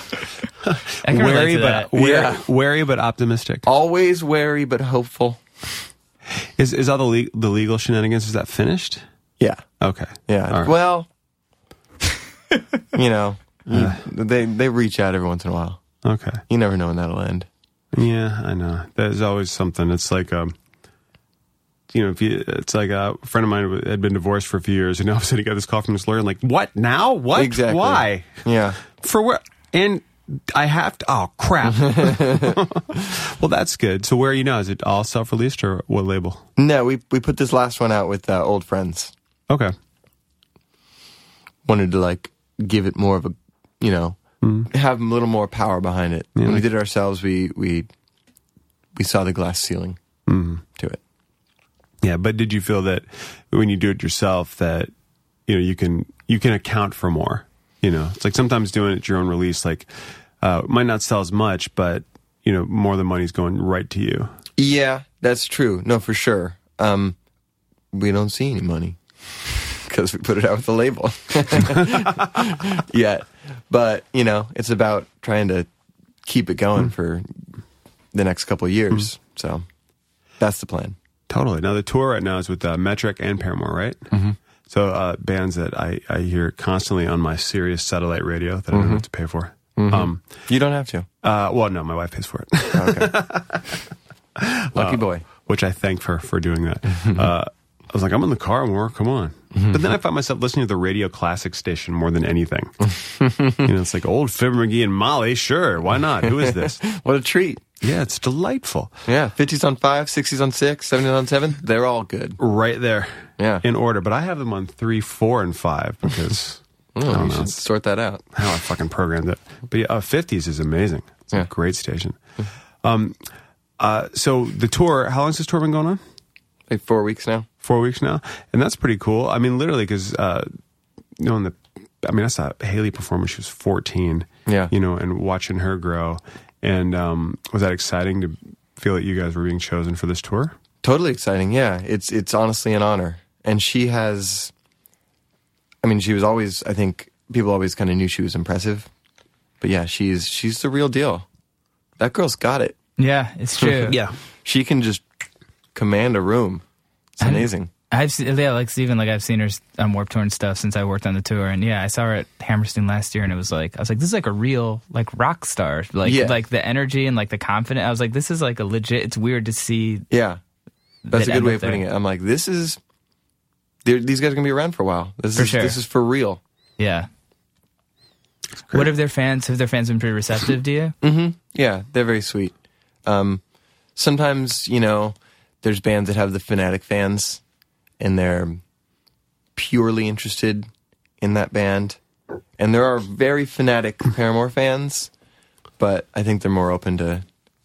I can relate Wary to that. but wary, Yeah. wary but optimistic. Always wary but hopeful. Is is all the le- the legal shenanigans? Is that finished? Yeah. Okay. Yeah. All right. Well, you know, you- they they reach out every once in a while. okay. You never know when that'll end. Yeah, I know. There's always something. It's like um, you know, if you, it's like a friend of mine had been divorced for a few years, and all of a sudden he got this call from his lawyer, and like, what now? What? Exactly. Why? Yeah. For what? And I have to. Oh crap! well, that's good. So where are you now? Is it all self-released or what label? No, we we put this last one out with uh, old friends. Okay. Wanted to like give it more of a, you know, have a little more power behind it. when we did it ourselves, we we we saw the glass ceiling to it. Yeah, but did you feel that when you do it yourself that you know you can you can account for more? You know, it's like sometimes doing it your own release like uh, might not sell as much, but you know more of the money's going right to you. Yeah, that's true. No, for sure. Um, we don't see any money because we put it out with a label yet. But you know, it's about trying to keep it going for the next couple of years. So that's the plan. Totally. Now the tour right now is with uh, Metric and Paramore, right? Mm-hmm. So uh, bands that I, I hear constantly on my Sirius satellite radio that I Mm-hmm. don't have to pay for. Um, You don't have to. uh, well, no, my wife pays for it. Lucky boy. which I thank her for doing that. Mm-hmm. uh, I was like, I'm in the car more. Come on. But then I found myself listening to the radio classic station more than anything. you know, it's like old Fib McGee and Molly. Sure, why not? Who is this? What a treat. yeah, it's delightful. Yeah, 50s on 5, 60s on 6, 70s on 7. They're all good. Right there. Yeah. In order, but I have them on three, four, and five because I Oh, don't you know. should sort that out. how I fucking programmed it. But yeah, uh, 50s is amazing. It's a Yeah. great station. Um, uh, so the tour, how long's this tour been going on? Like four weeks now. Four weeks now, and that's pretty cool. I mean, literally, because uh, you know, in the, I mean, I saw Haley perform when she was 14. Yeah. you know, and watching her grow, and um, was that exciting to feel that you guys were being chosen for this tour? Totally exciting. Yeah, it's it's honestly an honor. And she has I mean, she was always I think people always kind of knew she was impressive. But yeah, she's she's the real deal. That girl's got it. Yeah, it's true. Yeah. She can just command a room. It's amazing. I've se- yeah, like Steven, like I've seen her s- on Warp Tour and stuff since I worked on the tour, and yeah, I saw her at Hammerstein last year, and it was like I was like, this is like a real like rock star, like Yeah. like the energy and like the confidence. I was like, this is like a legit. It's weird to see. Yeah. that That's a good end way up of putting there. it. I'm like, this is they're- these guys are going to be around for a while. This For is sure. this is for real. Yeah. What have their fans? Have their fans been pretty receptive to you? It's Yeah, they're very sweet. Um, sometimes, you know, there's bands that have the fanatic fans and they're purely interested in that band. And there are very fanatic Paramore fans, but I think they're more open to